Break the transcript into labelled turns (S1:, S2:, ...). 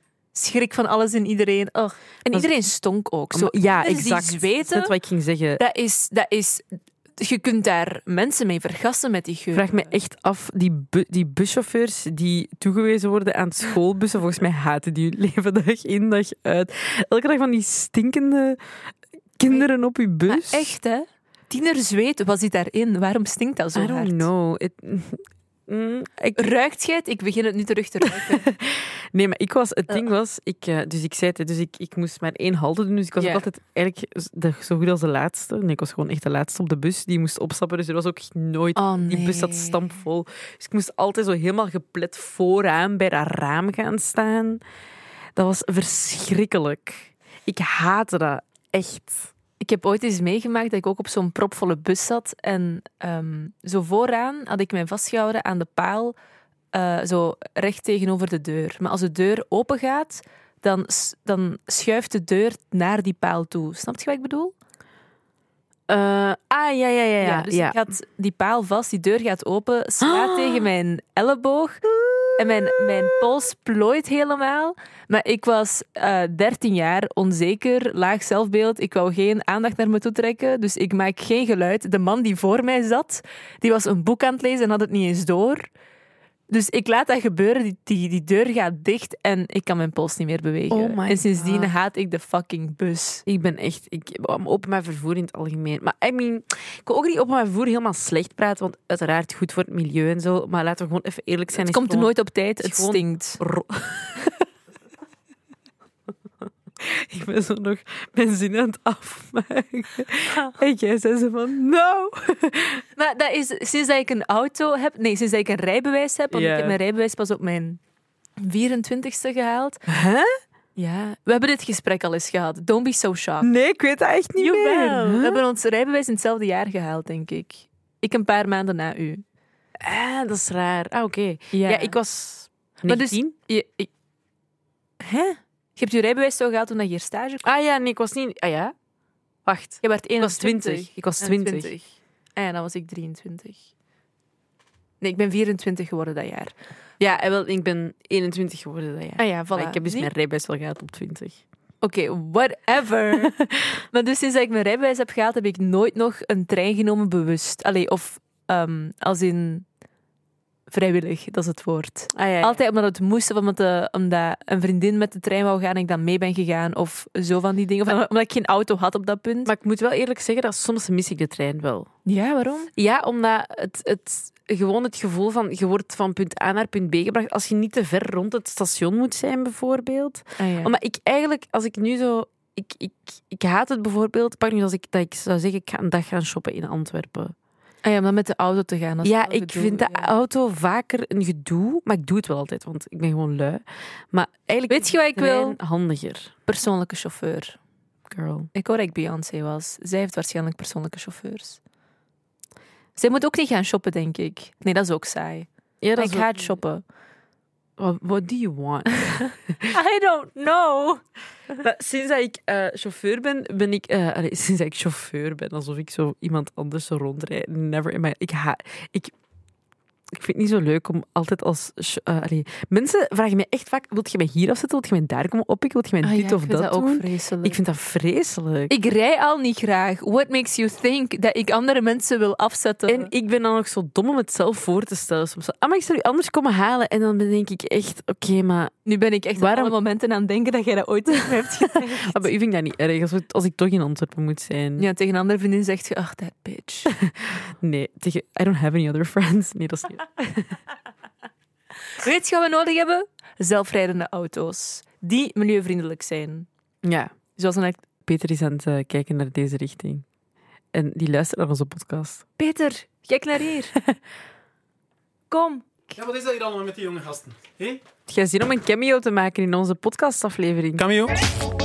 S1: Schrik van alles en iedereen. Och. En
S2: Dat is-
S1: iedereen stonk ook. Zo,
S2: ja,
S1: kinderen
S2: exact.
S1: Die eh,
S2: Dat is net
S1: zweten,
S2: wat ik ging zeggen.
S1: dat is, dat is... Je kunt daar mensen mee vergassen met die geur.
S2: Ik vraag me echt af, die, bu- die buschauffeurs die toegewezen worden aan schoolbussen, volgens mij haten die hun leven dag in, dag uit. Elke dag van die stinkende kinderen op je
S1: Maar
S2: bus.
S1: echt, hè? Tienerzweet, wat zit daarin? Waarom stinkt dat zo
S2: I don't
S1: hard?
S2: know. It- Mm, ik-
S1: Ruikt jij het? Ik begin het nu terug te ruiken.
S2: nee, maar ik was, het ding was, ik, eh, dus ik zei het, hè, dus ik, ik moest maar één halte doen, dus ik was
S1: Ja.
S2: ook altijd eigenlijk de, zo goed als de laatste. Nee, ik was gewoon echt de laatste op de bus, die moest opstappen, dus er was ook nooit
S1: Oh,
S2: Die bus zat
S1: nee.
S2: stampvol. Dus ik moest altijd zo helemaal geplet vooraan bij dat raam gaan staan. Dat was verschrikkelijk. Ik haatte dat echt.
S1: Ik heb ooit eens meegemaakt dat ik ook op zo'n propvolle bus zat. En ehm, zo vooraan had ik mij vastgehouden aan de paal, eh, zo recht tegenover de deur. Maar als de deur open gaat, dan, s- dan schuift de deur naar die paal toe. Snap je wat ik bedoel?
S2: Eh, ah, ja, ja, ja. ja,
S1: dus
S2: ja.
S1: ik had die paal vast, die deur gaat open, slaat
S2: Ah.
S1: tegen mijn elleboog. En mijn, mijn pols plooit helemaal. Maar ik was eh 13 jaar, onzeker, laag zelfbeeld. Ik wou geen aandacht naar me toe trekken, dus ik maak geen geluid. De man die voor mij zat, die was een boek aan het lezen en had het niet eens door. Dus ik laat dat gebeuren, die, die, die deur gaat dicht en ik kan mijn pols niet meer bewegen.
S2: Oh my
S1: en sindsdien
S2: God.
S1: haat ik de fucking bus.
S2: Ik ben echt... Ik, openbaar vervoer in het algemeen. Maar, I mean, ik wil ook niet openbaar vervoer helemaal slecht praten, want uiteraard goed voor het milieu en zo. Maar laten we gewoon even eerlijk zijn.
S1: Het
S2: is
S1: komt
S2: gewoon-
S1: nooit op tijd,
S2: het is
S1: het
S2: gewoon
S1: stinkt.
S2: Ro- ik ben zo nog mijn zin aan het afmaken. En jij zei ze van, "Nou." no!
S1: Maar dat is sinds dat ik een auto heb, nee, sinds dat ik een rijbewijs heb, want
S2: Ja.
S1: ik heb mijn rijbewijs pas op mijn 24ste gehaald.
S2: Hè?
S1: Ja, we hebben dit gesprek al eens gehad. Don't be so shocked.
S2: Nee, ik weet dat echt niet
S1: Jawel,
S2: meer.
S1: we
S2: Huh?
S1: hebben ons rijbewijs in hetzelfde jaar gehaald, denk ik. Ik een paar maanden na u.
S2: Ah, dat is raar. Ah, oké. Ja. ik was
S1: Maar dus-
S2: 19.
S1: Je, ik- Hè? Je hebt je rijbewijs zo gehaald toen dat je hier stage kwam?
S2: Ah ja, nee, ik was niet... Ah ja? Wacht.
S1: Je werd 21.
S2: Ik was 20. Ik was 20.
S1: 20. Ah ja, dan was ik 23. Nee, ik ben 24 geworden dat jaar.
S2: Ja, eh, wel, ik ben 21 geworden dat jaar.
S1: Ah ja, voilà.
S2: Maar ik heb dus
S1: Zie?
S2: mijn rijbewijs wel gehad op 20.
S1: Oké, whatever. maar dus sinds dat ik mijn rijbewijs heb gehaald, heb ik nooit nog een trein genomen bewust. Allee, of ehm, als in vrijwillig, dat is het woord.
S2: Ah ja, Altijd.
S1: Altijd omdat het moest, of omdat, de- omdat een vriendin met de trein wou gaan en ik dan mee ben gegaan. Of zo van die dingen. Of omdat ik geen auto had op dat punt.
S2: Maar ik moet wel eerlijk zeggen dat soms mis ik de trein wel.
S1: ja, waarom?
S2: Ja, omdat het, het, gewoon het gevoel van je wordt van punt A naar punt B gebracht. Als je niet te ver rond het station moet zijn, bijvoorbeeld.
S1: Ah,
S2: Omdat ik eigenlijk, als ik nu zo. Ik, ik, ik haat het bijvoorbeeld. Pak nu als ik, dat ik zou zeggen, ik ga een dag gaan shoppen in Antwerpen.
S1: Ah ja, om dan met de auto te gaan. dat is
S2: Ja,
S1: wel
S2: ik
S1: gedoe,
S2: vind de
S1: ja.
S2: auto vaker een gedoe. Maar ik doe het wel altijd, want ik ben gewoon lui. Maar eigenlijk
S1: Weet je wat ik wil?
S2: trein handiger,
S1: Persoonlijke chauffeur.
S2: girl.
S1: Ik hoor dat ik Beyoncé was. Zij heeft waarschijnlijk persoonlijke chauffeurs. Zij moet ook niet gaan shoppen, denk ik. Nee, dat is ook saai.
S2: Ja,
S1: ik
S2: wel-
S1: haat shoppen.
S2: What, what do you want?
S1: I don't know.
S2: Maar sinds dat ik eh, chauffeur ben, ben ik... eh, allee, sinds dat ik chauffeur ben, alsof ik zo iemand anders zo rondrijd. Never in my... Ik ha... Ik, ik vind het niet zo leuk om altijd als... cha- eh, allee. Mensen vragen mij echt vaak... Wilt je mij hier afzetten? Wilt je mij daar komen oppikken? Wilt je mij
S1: Ah, ja,
S2: dit
S1: ik
S2: of
S1: vind
S2: dat,
S1: ook
S2: doen?
S1: vreselijk.
S2: Ik
S1: Ik,
S2: vind dat vreselijk.
S1: rij al niet graag. What makes you think dat ik andere mensen wil afzetten?
S2: en ik ben dan ook zo dom om het zelf voor te stellen. Soms zo, ah, maar ik zou u anders komen halen. En dan denk ik echt, oké, maar...
S1: nu ben ik echt
S2: Waarom-
S1: op alle momenten aan het denken dat jij dat ooit tegen mij hebt gezegd.
S2: ah, bij u vind ik dat niet erg, als, we- als ik toch in Antwerpen moet zijn.
S1: Ja, tegen een andere vriendin zegt je, ach, that bitch.
S2: Nee, tegen, I don't have any other friends. Nee, dat is niet...
S1: Weet je wat we nodig hebben? Zelfrijdende auto's. die milieuvriendelijk zijn.
S2: Ja, dus
S1: Zoals een act-
S2: Peter is aan het eh, kijken naar deze richting. En die luistert naar onze podcast.
S1: Peter, kijk naar hier. Kom.
S3: Ja, wat is dat hier allemaal met die jonge gasten? Hé?
S2: Heb jij zin om een cameo te maken in onze podcastaflevering?
S3: Cameo.